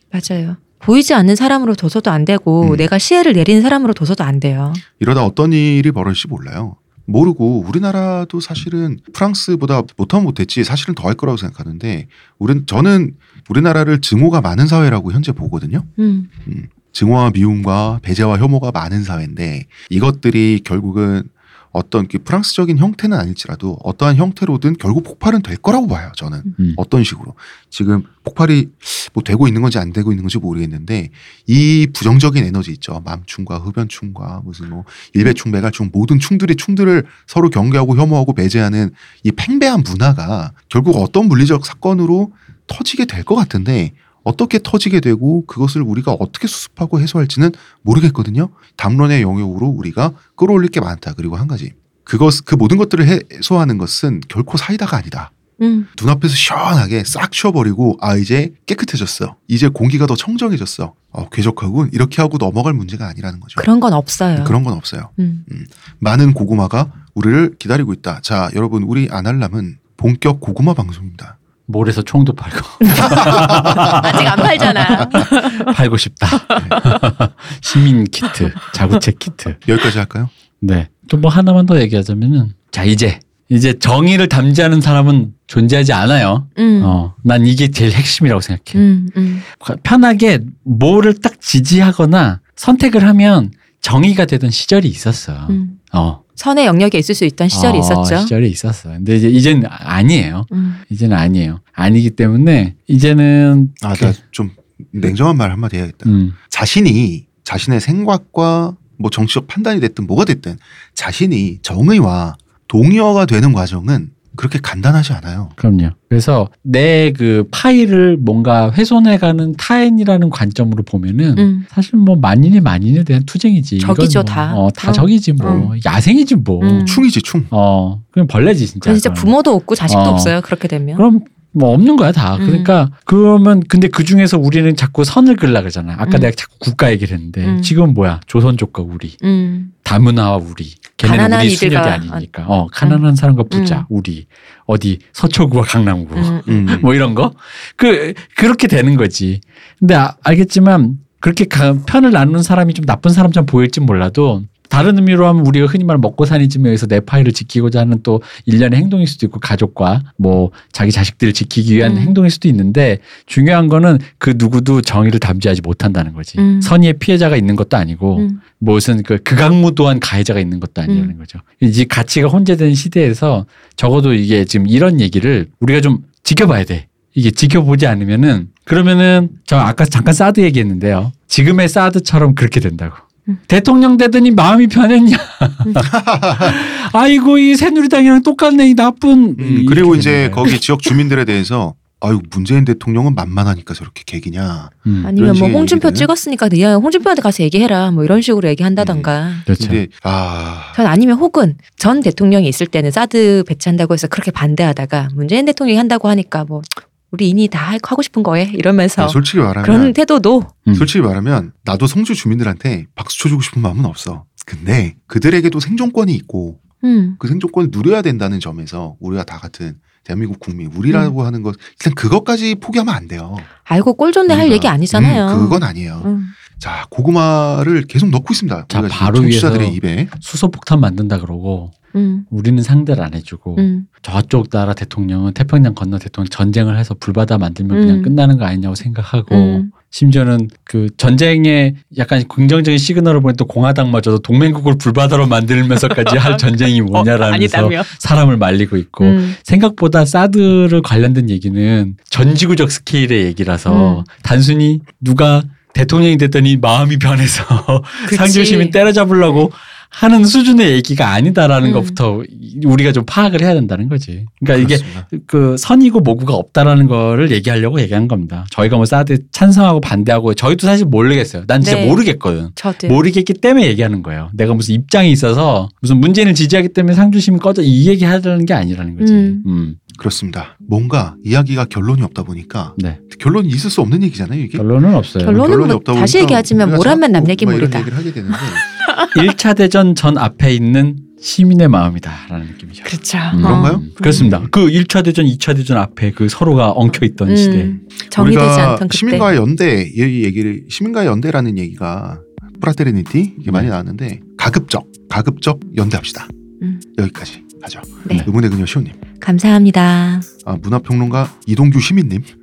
맞아요 보이지 않는 사람으로 둬서도 안 되고 음. 내가 시혜를 내리는 사람으로 둬서도 안 돼요 이러다 어떤 일이 벌어질지 몰라요. 모르고 우리나라도 사실은 프랑스보다 못하면 못했지 사실은 더 할 거라고 생각하는데 우린 저는 우리나라를 증오가 많은 사회라고 현재 보거든요. 음. 증오와 미움과 배제와 혐오가 많은 사회인데 이것들이 결국은 어떤 그 프랑스적인 형태는 아닐지라도 어떠한 형태로든 결국 폭발은 될 거라고 봐요. 저는 음. 어떤 식으로 지금 폭발이 뭐 되고 있는 건지 안 되고 있는 건지 모르겠는데 이 부정적인 에너지 있죠. 맘충과 흡연충과 무슨 뭐 일배충 배갈충 모든 충들이 충들을 서로 경계하고 혐오하고 배제하는 이 팽배한 문화가 결국 어떤 물리적 사건으로 터지게 될 것 같은데 어떻게 터지게 되고 그것을 우리가 어떻게 수습하고 해소할지는 모르겠거든요. 담론의 영역으로 우리가 끌어올릴 게 많다. 그리고 한 가지. 그것, 그 모든 것들을 해소하는 것은 결코 사이다가 아니다. 음. 눈앞에서 시원하게 싹 쉬어버리고, 아, 이제 깨끗해졌어. 이제 공기가 더 청정해졌어. 어, 쾌적하군. 이렇게 하고 넘어갈 문제가 아니라는 거죠. 그런 건 없어요 그런 건 없어요. 음. 많은 고구마가 우리를 기다리고 있다. 자, 여러분, 우리 아날람은 본격 고구마 방송입니다. 몰에서 총도 팔고 아직 안 팔잖아 팔고 싶다. 네. 시민 키트, 자구책 키트. 여기까지 할까요? 네. 또 뭐 하나만 더 얘기하자면은 자 이제 이제 정의를 담지하는 사람은 존재하지 않아요. 음. 어, 난 이게 제일 핵심이라고 생각해. 요 음, 음. 편하게 뭐를 딱 지지하거나 선택을 하면 정의가 되던 시절이 있었어. 음. 어. 선의 영역에 있을 수 있던 시절이 어, 있었죠 시절이 있었어. 근데 이제 이젠 아니에요. 음. 이제는 아니에요. 아니기 때문에 이제는 아, 그- 나 좀 냉정한 말 한마디 해야겠다. 음, 자신이 자신의 생각과 뭐 정치적 판단이 됐든 뭐가 됐든 자신이 정의와 동의어가 되는 과정은 그렇게 간단하지 않아요. 음. 그럼요. 그래서 내 그 파일을 뭔가 훼손해가는 타인이라는 관점으로 보면은 음. 사실 뭐 만인의 만인에 대한 투쟁이지. 이건 적이죠, 뭐, 다. 어, 다 어. 적이지 뭐. 야생이지 뭐. 음. 충이지 충. 어, 그냥 벌레지 진짜. 그래서 진짜 그거는. 부모도 없고 자식도 어. 없어요 그렇게 되면 그럼 뭐 없는 거야 다. 음. 그러니까 그러면 근데 그 중에서 우리는 자꾸 선을 긋라 그러잖아. 아까 음. 내가 자꾸 국가 얘기를 했는데 음. 지금 뭐야 조선족과 우리 음. 다문화와 우리 걔네는 가난한 우리 순역이 이들과- 아니니까. 어 가난한 사람과 부자 음. 우리 어디 서초구와 강남구. 음. 음. 뭐 이런 거? 그, 그렇게 되는 거지. 근데 아- 알겠지만, 그렇게 가- 편을 나누는 사람이 좀 나쁜 사람처럼 보일진 몰라도, 다른 의미로 하면 우리가 흔히 말하는 먹고 사니즘에 의해서 내 파일을 지키고자 하는 또 일련의 행동일 수도 있고 가족과 뭐 자기 자식들을 지키기 위한 음. 행동일 수도 있는데 중요한 거는 그 누구도 정의를 담지하지 못한다는 거지. 음. 선의의 피해자가 있는 것도 아니고 음. 무슨 그 극악무도한 가해자가 있는 것도 아니라는 음. 거죠. 이제 가치가 혼재된 시대에서 적어도 이게 지금 이런 얘기를 우리가 좀 지켜봐야 돼. 이게 지켜보지 않으면은 그러면은 저 아까 잠깐 사드 얘기했는데요. 지금의 사드처럼 그렇게 된다고. 음. 대통령 되더니 마음이 변했냐? 아이고 이 새누리당이랑 똑같네 이 나쁜. 음, 그리고 이렇게 이제 되는 거예요. 거기 지역 주민들에 대해서 아유 문재인 대통령은 만만하니까 저렇게 개기냐. 음, 아니면 뭐 식의 홍준표 얘기들은? 찍었으니까 네가 홍준표한테 가서 얘기해라 뭐 이런 식으로 얘기한다던가 그렇죠. 근데 아 전 아니면 혹은 전 대통령이 있을 때는 사드 배치한다고 해서 그렇게 반대하다가 문재인 대통령이 한다고 하니까 뭐 우리 이니 다 할- 하고 싶은 거에 이러면서 아니, 솔직히 말하면 그렇죠. 그런 태도도 음. 솔직히 말하면 나도 성주 주민들한테 박수 쳐주고 싶은 마음은 없어. 근데 그들에게도 생존권이 있고 음, 그 생존권을 누려야 된다는 점에서 우리가 다 같은 대한민국 국민 음. 우리라고 하는 것 일단 그것까지 포기하면 안 돼요. 알고 꼴 좋네 할 우리가. 얘기 아니잖아요. 음, 그건 아니에요. 음. 자 고구마를 계속 넣고 있습니다. 자, 우리가 지금 바로 청취자들의 위에서. 입에 수소폭탄 만든다 그러고 음, 우리는 상대를 안 해주고 음. 저쪽 나라 대통령은 태평양 건너 대통령 전쟁을 해서 불바다 만들면 그냥 음. 끝나는 거 아니냐고 생각하고 음. 심지어는 그 전쟁의 약간 긍정적인 시그널을 보낸 또 공화당마저도 동맹국을 불바다로 만들면서까지 할 전쟁이 뭐냐라면서 뭐 사람을 말리고 있고 어, 음. 생각보다 사드를 관련된 얘기는 전 지구적 스케일의 얘기라서 음. 단순히 누가 대통령이 됐더니 마음이 변해서 그치. 네. 상주시민 때려잡으려고 하는 수준의 얘기가 아니다라는 음. 것부터 우리가 좀 파악을 해야 된다는 거지. 그러니까 이게 그렇습니다. 그 선이고 모구가 없다라는 거를 얘기하려고 얘기한 겁니다. 저희가 뭐 사드 찬성하고 반대하고 저희도 사실 모르겠어요. 난 진짜 네. 모르겠거든. 저도 모르겠기 때문에 얘기하는 거예요. 내가 무슨 입장이 있어서 무슨 문재인을 지지하기 때문에 상주심이 꺼져 이 얘기 하자는 게 아니라는 거지. 음. 음. 그렇습니다. 뭔가 이야기가 결론이 없다 보니까 네. 결론이 있을 수 없는 얘기잖아요. 이게 결론은 없어요. 결론- 결론은 뭐 다시 얘기하지만 우리가 뭐라면 남 자꾸 얘기 뭐 이런 모르다. 얘기를 하게 되는데 1차 대전 전 앞에 있는 시민의 마음이다라는 느낌이죠. 그렇죠. 음. 그런가요? 음. 그렇습니다. 그 1차 대전, 2차 대전 앞에 그 서로가 엉켜 있던 시대. 음. 정의되지 우리가 않던 그때. 시민과의 연대 이 얘기를 시민과의 연대라는 얘기가 프라테르니티 이게 많이 네. 나왔는데 가급적 가급적 연대합시다. 음. 여기까지 하죠. 네. 의문의 그녀 시호님, 감사합니다. 아, 문화평론가 이동규 시민님,